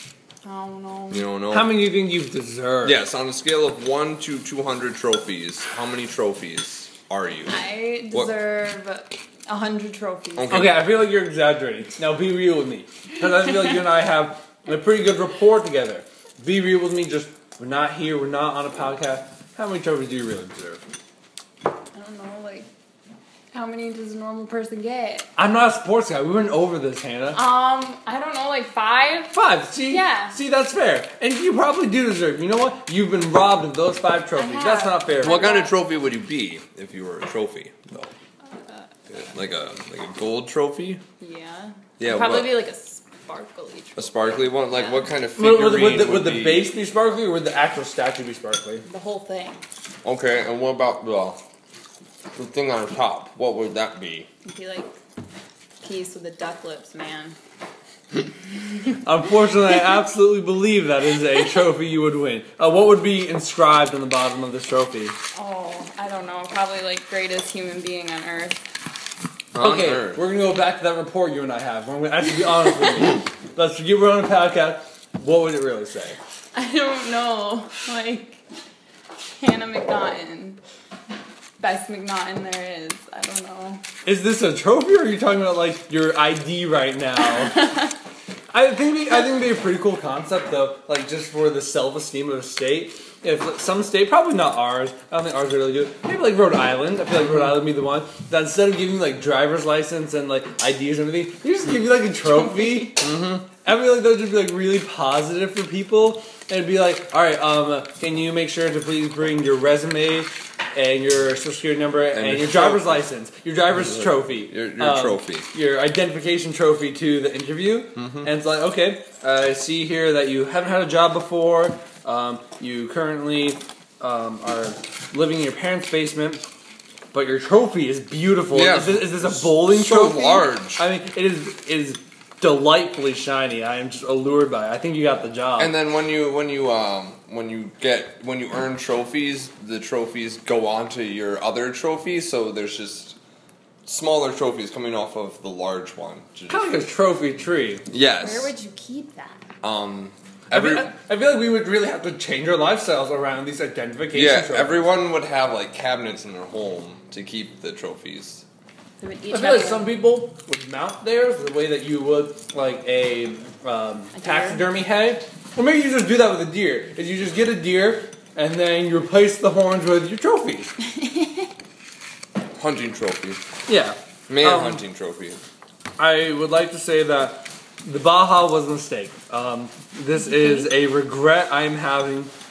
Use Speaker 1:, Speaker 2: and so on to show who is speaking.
Speaker 1: I don't know.
Speaker 2: You don't know.
Speaker 3: How many do you think you've deserved?
Speaker 2: Yes, on a scale of one to two hundred trophies, how many trophies are you?
Speaker 1: I
Speaker 2: What-
Speaker 1: deserve a hundred trophies.
Speaker 2: Okay.
Speaker 3: Okay, I feel like you're exaggerating. Now be real with me. Because I feel like you and I have a pretty good rapport together. Be real with me, just we're not here, we're not on a podcast. How many trophies do you really deserve?
Speaker 1: I don't know, like, how many does a normal person get?
Speaker 3: I'm not a sports guy. We went over this, Hannah.
Speaker 1: Um, I don't know, like five.
Speaker 3: Five. See,
Speaker 1: Yeah.
Speaker 3: see, that's fair, and you probably do deserve. You know what? You've been robbed of those five trophies. That's
Speaker 1: have.
Speaker 3: not fair.
Speaker 2: What kind of trophy would you be if you were a trophy, though?
Speaker 1: Uh,
Speaker 2: Like a like a gold trophy,
Speaker 1: Yeah.
Speaker 2: Yeah,
Speaker 1: Probably
Speaker 2: what-
Speaker 1: be like a sparkly
Speaker 2: a
Speaker 1: trophy.
Speaker 2: sparkly one. Like what kind of
Speaker 3: Would,
Speaker 2: figurine
Speaker 3: would, would the, would the
Speaker 2: be-
Speaker 3: base be sparkly, or would the actual statue be sparkly?
Speaker 1: The whole thing.
Speaker 2: Okay, and what about the the thing on top? What would that be?
Speaker 1: It'd be like peas with the duck lips, man.
Speaker 3: Unfortunately, I absolutely believe that is a trophy you would win. Uh, what would be inscribed on the bottom of this trophy?
Speaker 1: Oh, I don't know. Probably like greatest human being on earth.
Speaker 2: On
Speaker 3: okay,
Speaker 2: Earth.
Speaker 3: we're gonna go back to that report you and I have. I'm gonna actually be honest with you. Let's forget we're on a podcast. What would it really say?
Speaker 1: I don't know. Like Hannah McNaughton. Best McNaughton there is. I don't know.
Speaker 3: Is this a trophy, or are you talking about like your ID right now? I think it'd be, I think it'd be a pretty cool concept though, like just for the self esteem of a state. If like, some state, probably not ours, I don't think ours would really do it. Maybe like Rhode Island. I feel like Rhode
Speaker 2: Mm-hmm.
Speaker 3: Island would be the one that instead of giving you like driver's license and like IDs and everything, they just give you like a trophy.
Speaker 2: Mm-hmm.
Speaker 3: I feel like those would be like really positive for people. And it'd be like, all right, um, can you make sure to please bring your resume and your social security number and,
Speaker 2: your
Speaker 3: your driver's
Speaker 2: trophy.
Speaker 3: license, your driver's trophy, Um,
Speaker 2: Your- your trophy.
Speaker 3: your identification trophy to the interview.
Speaker 2: Mm-hmm.
Speaker 3: And it's like, okay, I see here that you haven't had a job before. Um, you currently um, are living in your parents' basement. But your trophy is beautiful.
Speaker 2: Yeah.
Speaker 3: Is, this, is this a bowling
Speaker 2: So
Speaker 3: trophy?
Speaker 2: large.
Speaker 3: I mean, it is it is delightfully shiny. I am just allured by it. I think you got the job.
Speaker 2: And then when you when you um when you get when you earn trophies, the trophies go on to your other trophies. So there's just smaller trophies coming off of the large one. Just-
Speaker 3: kind of like a trophy tree.
Speaker 2: yes.
Speaker 1: Where would you keep that?
Speaker 2: um.
Speaker 3: I
Speaker 2: Every,
Speaker 3: feel- I, I feel like we would really have to change our lifestyles around these identification
Speaker 2: yeah,
Speaker 3: trophies.
Speaker 2: everyone would have like cabinets in their home to keep the trophies.
Speaker 1: They would each
Speaker 3: I feel
Speaker 1: have
Speaker 3: like some
Speaker 1: their-
Speaker 3: people would mount theirs the way that you would like a um,
Speaker 1: A
Speaker 3: taxidermy head, or maybe you just do that with a deer. Is you just get a deer and then you replace the horns with your trophies.
Speaker 2: Hunting trophy,
Speaker 3: yeah,
Speaker 2: man,
Speaker 3: Um,
Speaker 2: hunting trophy.
Speaker 3: I would like to say that the Baja was a mistake. Um, this is a regret I'm having.